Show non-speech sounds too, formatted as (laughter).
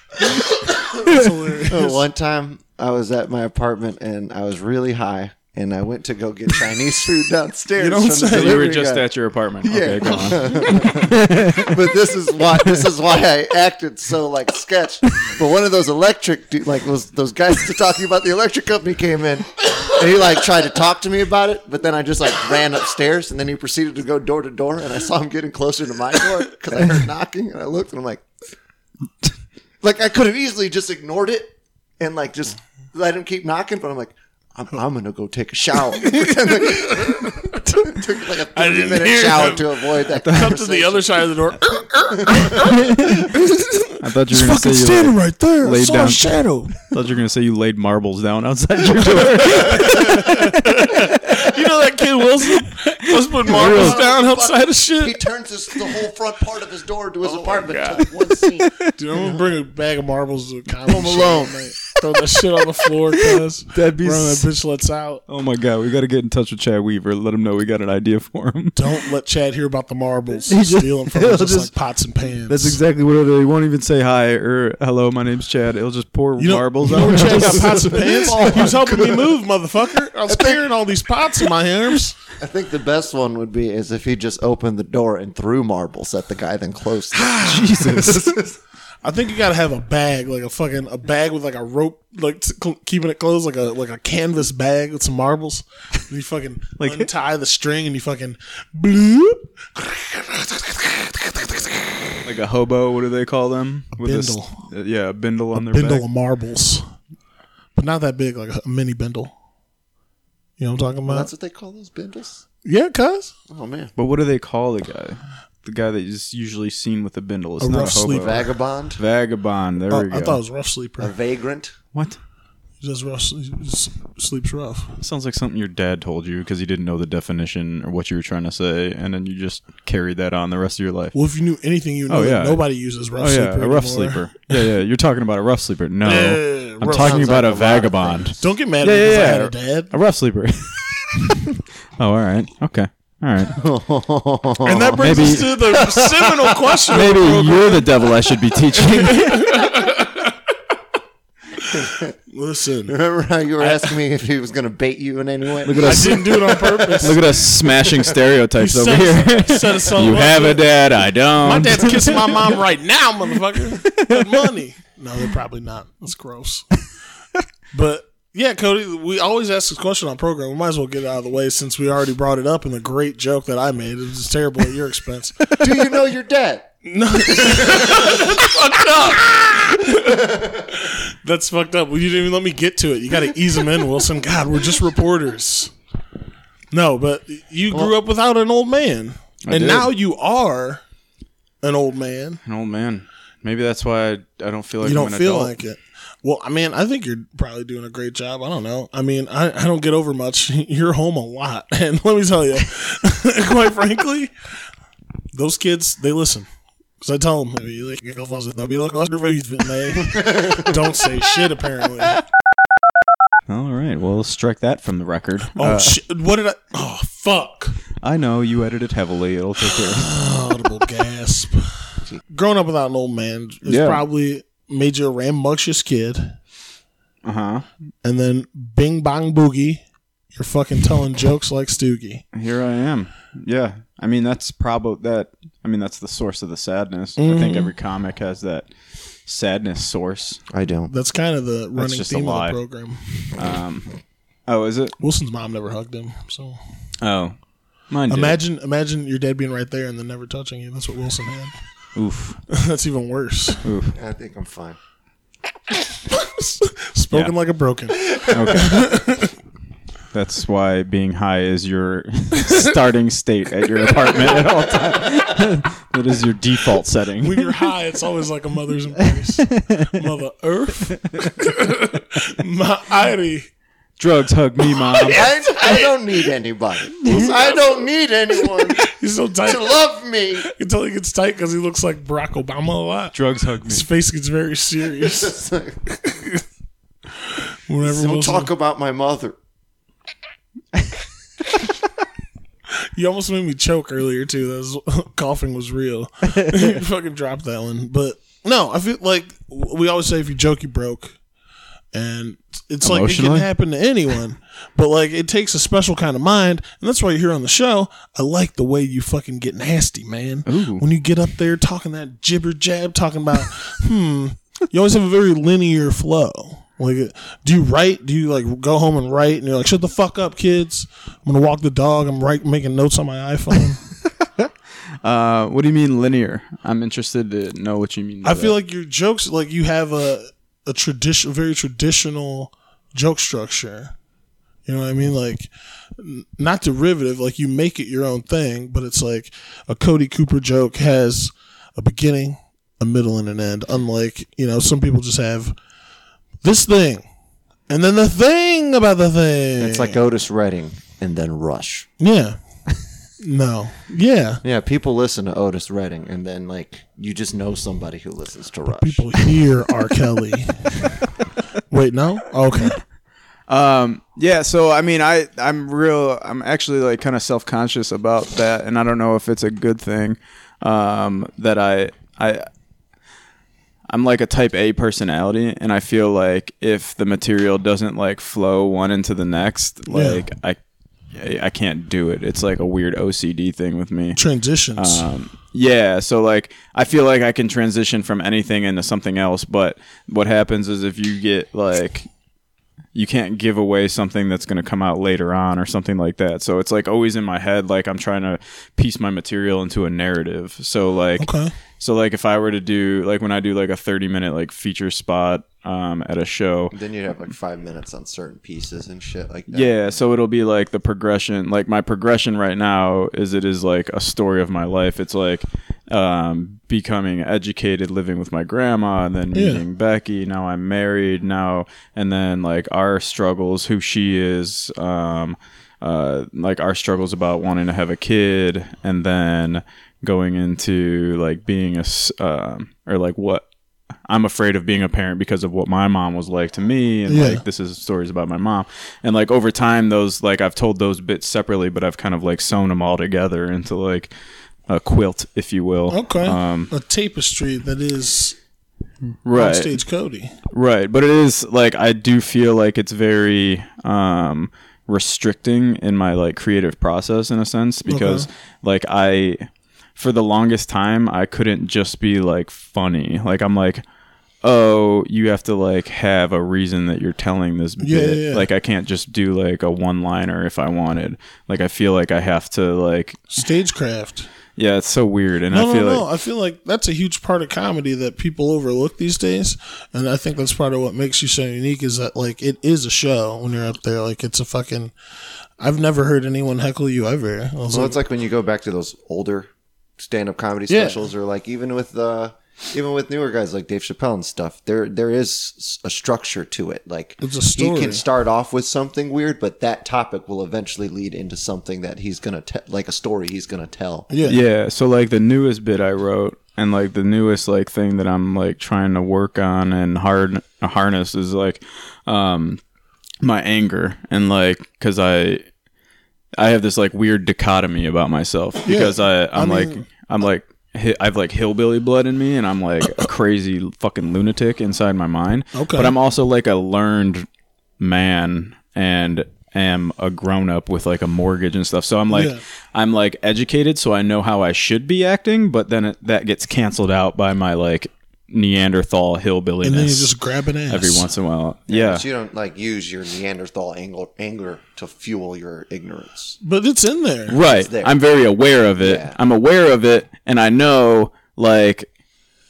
That's hilarious. Uh, one time I was at my apartment and I was really high and I went to go get Chinese food downstairs. You don't from the say. You were You were delivery just guy. at your apartment. Okay, (laughs) go on. but this is why this is why I acted so like sketch. But one of those electric du- like those those guys (laughs) talking about the electric company came in and he like tried to talk to me about it, but then I just like ran upstairs and then he proceeded to go door to door and I saw him getting closer to my door because I heard knocking and I looked and I'm like, like I could have easily just ignored it and like just let him keep knocking, but I'm like. I'm, I'm gonna go take a shower. (laughs) Pretend like- took like a I didn't 30 minute hear shower him. to avoid that. Come to the other side of the door. I thought you were going to say you, standing laid, right there. I laid saw down. a shadow. thought you were gonna say you laid marbles down (laughs) outside your door. You know that kid Wilson was (laughs) putting marbles down outside of He shit. turns his, the whole front part of his door to his apartment to one (laughs) scene. Dude, I'm gonna bring a bag of marbles to a comedy show, alone. man. Throw that shit on the floor, cuz. (laughs) That'd be Run that s- bitch lets out. oh my god, we got to get in touch with Chad Weaver. Let him know we got an idea for him. Don't let Chad hear about the marbles. He just- Steal them from him he'll just, just- like pots and pans. That's exactly what it is. He won't even say hi or hello. My name's Chad. It'll just pour You know, marbles you know out. Oh where Chad got (laughs) pots and pans? he was helping me move, motherfucker. I was carrying all these pots in my arms. I think the best one would be is if he just opened the door and threw marbles at the guy, then closed it. Jesus. I think you gotta have a bag, like a fucking a bag with like a rope, like t- cl- keeping it closed, like a like a canvas bag with some marbles. And you fucking (laughs) Like- untie the string and you fucking bloop. like a hobo. What do they call them? With a s- bindle. uh, yeah, a bindle on their bindle back. of marbles, but not that big, like a, a mini bindle. You know what I'm talking about? That's what they call those bindles. yeah, cuz Oh man, But what do they call the guy? The guy that is usually seen with a bindle. It's A not rough a hobo. sleeve vagabond, Vagabond. There Oh, we go. I thought it was rough a sleeper. vagrant. what? He just rough he s- sleeps rough. Sounds like something your dad told you because he didn't know the definition or what you were trying to say, and then you just carried that on the rest of your life. Well, if you knew anything, you know Oh, that yeah. nobody uses rough Oh yeah, sleeper. a rough anymore. sleeper. Yeah, yeah. You're talking about a rough sleeper. No, (laughs) Yeah, I'm rough- talking Sounds like about a a lot of vagabond. things. Don't get mad Yeah, at me. yeah, if I yeah. had a dad. A rough sleeper. (laughs) oh, all right. Okay. (laughs) All right. And that brings maybe- us to the seminal question. (laughs) of Maybe the program. you're the devil I should (laughs) be teaching. Listen, (laughs) Remember how you were asking me if he was going to bait you in any way? Look at I us. didn't do it on (laughs) purpose. Look at us smashing stereotypes over set us- here. (laughs) set us all you up. have a dad, I don't. My dad's kissing my mom right now, motherfucker. With money. No, they're probably not. That's (laughs) gross. But yeah, Cody, we always ask this question on program. We might as well get it out of the way since we already brought it up in the great joke that I made. It was terrible at your expense. Do you know your dad? (laughs) That's fucked up. Well, you didn't even let me get to it. You got to ease them in, Wilson. God, we're just reporters. No, but you grew up without an old man, I and did. now you are an old man. An old Oh, man. Maybe that's why I, I don't feel like you I'm don't an feel adult. like it. Well, I mean, I think you're probably doing a great job. I don't know. I mean, I, I don't get over much. You're home a lot, and let me tell you, quite frankly, those kids they listen. Cause I tell them, maybe like, go fuck it. they'll be like, "Oh, you're right," but they don't say shit apparently. All right. Well, let's strike that from the record. Uh, Oh shit! What did I? Oh fuck! I know you edited heavily. It'll take (gasps) care. of audible gasp. Growing up without an old man is Yeah. probably made you a rambunctious kid, Uh Uh-huh. huh. and then Bing Bang Boogie, you're fucking telling jokes like Stoogie. Here I am. Yeah. I mean, that's probably that. I mean, that's the source of the sadness. I Mm. think every comic has that sadness source. I don't. That's kind of the running just a theme of lie. the program. Um. Oh, is it? Wilson's mom never hugged him, so Oh, mine. did. imagine imagine your dad being right there and then never touching you. That's what Wilson had. (laughs) Oof. That's even worse. (laughs) I think I'm fine. Spoken like a broken. Okay. (laughs) That's why being high is your (laughs) starting state at your apartment at all times. (laughs) that is your default setting. When you're high, it's always like a mother's embrace. Mother Earth, (laughs) my Irie. Drugs hug me, (laughs) mom. (laughs) I, I don't need anybody. I don't need anyone to He's so tight. love (laughs) me. until he gets tight because he looks like Barack Obama a lot. Drugs hug me. His face gets very serious (laughs) Don't whenever Wilson- talk about my mother. You almost made me choke earlier too. That was, (laughs) coughing was real. (laughs) you fucking dropped that one, but no, I feel like we always say if you joke, you broke, and it's like it can Emotionally? happen to anyone. But like it takes a special kind of mind, and that's why you're here on the show. I like the way you fucking get nasty, man. When you get up there talking that gibber jab, talking about (laughs) hmm, you always have a very linear flow. Like, uh, do you write? Do you like go home and write? And you're like, shut the fuck up, kids. I'm gonna walk the dog. I'm right making notes on my iPhone. Uh, what do you mean linear? I'm interested to know what you mean. by I feel that. like your jokes, like you have a a tradition, very traditional joke structure. You know what I mean? Like, n- not derivative. Like you make it your own thing, but it's like a Cody Cooper joke has a beginning, a middle, and an end. Unlike you know, some people just have this thing, and then the thing about the thing. It's like Otis Redding and then Rush. yeah, no, yeah. Yeah, people listen to Otis Redding and then like you just know somebody who listens to Rush. People hear R. (laughs) Kelly. Wait, no. Okay. Um, yeah, so I mean, I I'm real. I'm actually like kind of self conscious about that, and I don't know if it's a good thing. Um, that I I I'm like a type A personality, and I feel like if the material doesn't like flow one into the next, like I I I can't do it. It's like a weird OCD thing with me. Uh, Transitions. Um, yeah, so like I feel like I can transition from anything into something else, but what happens is if you get like you can't give away something that's going to come out later on or something like that. So it's like always in my head like I'm trying to piece my material into a narrative. So like okay. so like if I were to do like when I do like a 30 minute like feature spot um at a show, Then you'd have like five minutes on certain pieces and shit like that. yeah, so it'll be like the progression. Like my progression right now is it is like a story of my life. It's like um, becoming educated, living with my grandma, and then Yeah. meeting Becky. Now I'm married now, and then like our struggles, who she is, um, uh, like our struggles about wanting to have a kid, and then going into like being a s- um, or like what. I'm afraid of being a parent because of what my mom was like to me, and Yeah. like this is stories about my mom and like over time those like i've told those bits separately but i've kind of like sewn them all together into like a quilt if you will Okay. um a tapestry that is right stage Cody. right but it is like i do feel like it's very um restricting in my like creative process in a sense because like i for the longest time i couldn't just be like funny like i'm like oh you have to like have a reason that you're telling this Yeah, bit yeah, yeah. like i can't just do like a one liner if i wanted like i feel like i have to like Stagecraft. Yeah, it's so weird, and No, I feel no, no. like I feel like that's a huge part of comedy that people overlook these days, and I think that's part of what makes you so unique is that like it is a show when you're up there. Like it's a fucking. I've never heard anyone heckle you ever. I was So like, it's like when you go back to those older stand-up comedy Yeah. specials, or like even with uh, even with newer guys like Dave Chappelle and stuff. There there is s- a structure to it. Like It's a He story. can start off with something weird, but that topic will eventually lead into something that he's gonna tell, like a story he's gonna tell. yeah, yeah. So like the newest bit I wrote, and like the newest like thing that I'm like trying to work on and hard harness is like, um, my anger and like because I, I have this like weird dichotomy about myself because I I'm mean- like I'm like. hi- I've like hillbilly blood in me, and I'm like a crazy fucking lunatic inside my mind. Okay. but I'm also like a learned man and am a grown up with like a mortgage and stuff. So I'm like Yeah. I'm like educated so I know how I should be acting, but then it, that gets canceled out by my like Neanderthal hillbilliness and then you just grab an ass every once in a while. Yeah. But you don't like use your Neanderthal anger, anger to fuel your ignorance. But it's in there. Right. there. I'm very aware of it. Yeah. I'm aware of it and I know like